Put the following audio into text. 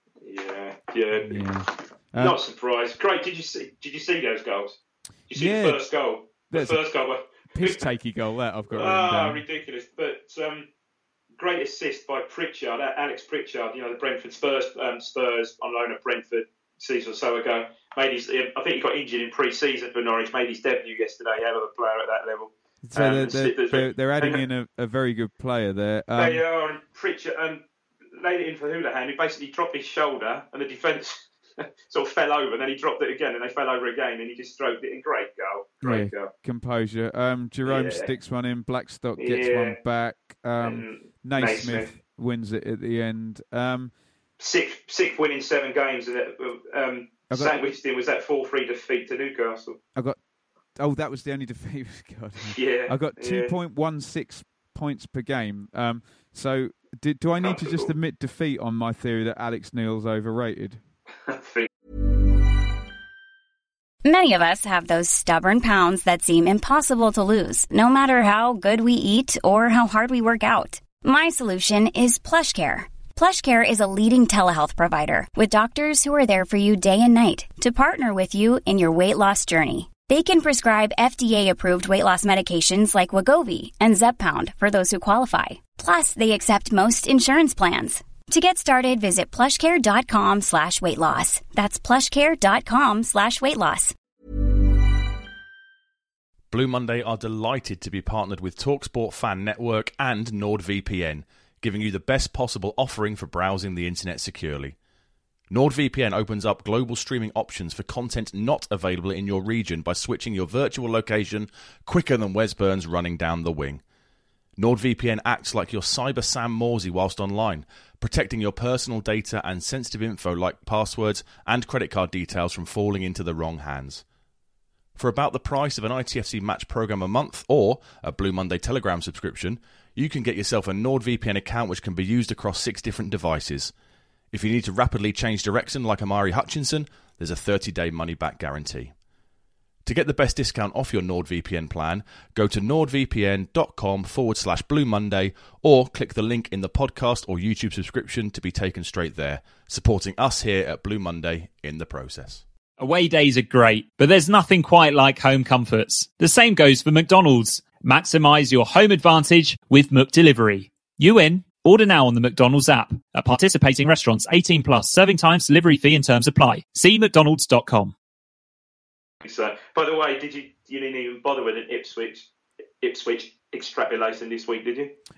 Yeah, yeah. Yeah. Um, Not surprised. Great. Did you see? Did you see those goals? Did you see Yeah. the first goal? The first goal. piss takey goal that I've got Ah, down. ridiculous. But um, great assist by Pritchard, uh, Alex Pritchard. You know the Brentford Spurs, um, Spurs on loan at Brentford a season or so ago. Made his. I think he got injured in pre-season for Norwich. Made his debut yesterday. Hell of a player at that level. So Um, they're, they're, they're, they're adding in a, a very good player there. Um, they are, and Pritchard and laid it in for Hoolahan, who basically dropped his shoulder, and the defence sort of fell over, and then he dropped it again, and they fell over again, and he just stroked it in. Great goal, great Yeah. goal. composure. Um, Jerome Yeah. sticks one in. Blackstock gets Yeah. one back. Um, Naismith Naismith. wins it at the end. Um, sixth, sixth win in seven games, and it, um, got- sandwiched in was that four three defeat to Newcastle. I got. Oh, that was the only defeat. God, Yeah, I got two point one six points per game. Um, so do, do I need to just admit defeat on my theory that Alex Neil's overrated? Many of us have those stubborn pounds that seem impossible to lose, no matter how good we eat or how hard we work out. My solution is PlushCare. PlushCare is a leading telehealth provider with doctors who are there for you day and night to partner with you in your weight loss journey. They can prescribe FDA-approved weight loss medications like Wegovy and Zepbound for those who qualify. Plus, they accept most insurance plans. To get started, visit plushcare.com slash weight loss. That's plushcare.com slash weight loss. Blue Monday are delighted to be partnered with Talksport Fan Network and NordVPN, giving you the best possible offering for browsing the internet securely. NordVPN opens up global streaming options for content not available in your region by switching your virtual location quicker than Wes Burns running down the wing. NordVPN acts like your cyber Sam Morsy whilst online, protecting your personal data and sensitive info like passwords and credit card details from falling into the wrong hands. For about the price of an ITFC match program a month or a Blue Monday Telegram subscription, you can get yourself a NordVPN account which can be used across six different devices. If you need to rapidly change direction like Omari Hutchinson, there's a 30 day money back guarantee. To get the best discount off your NordVPN plan, go to nordvpn.com forward slash Blue Monday or click the link in the podcast or YouTube subscription to be taken straight there, supporting us here at Blue Monday in the process. Away days are great, but there's nothing quite like home comforts. The same goes for McDonald's. Maximize your home advantage with McDelivery. You in? Order now on the McDonald's app. At participating restaurants, 18 plus, serving times, delivery fee and terms apply. See mcdonalds.com. So, by the way, did you you didn't even bother with an Ipswich Ipswich extrapolation this week, did you?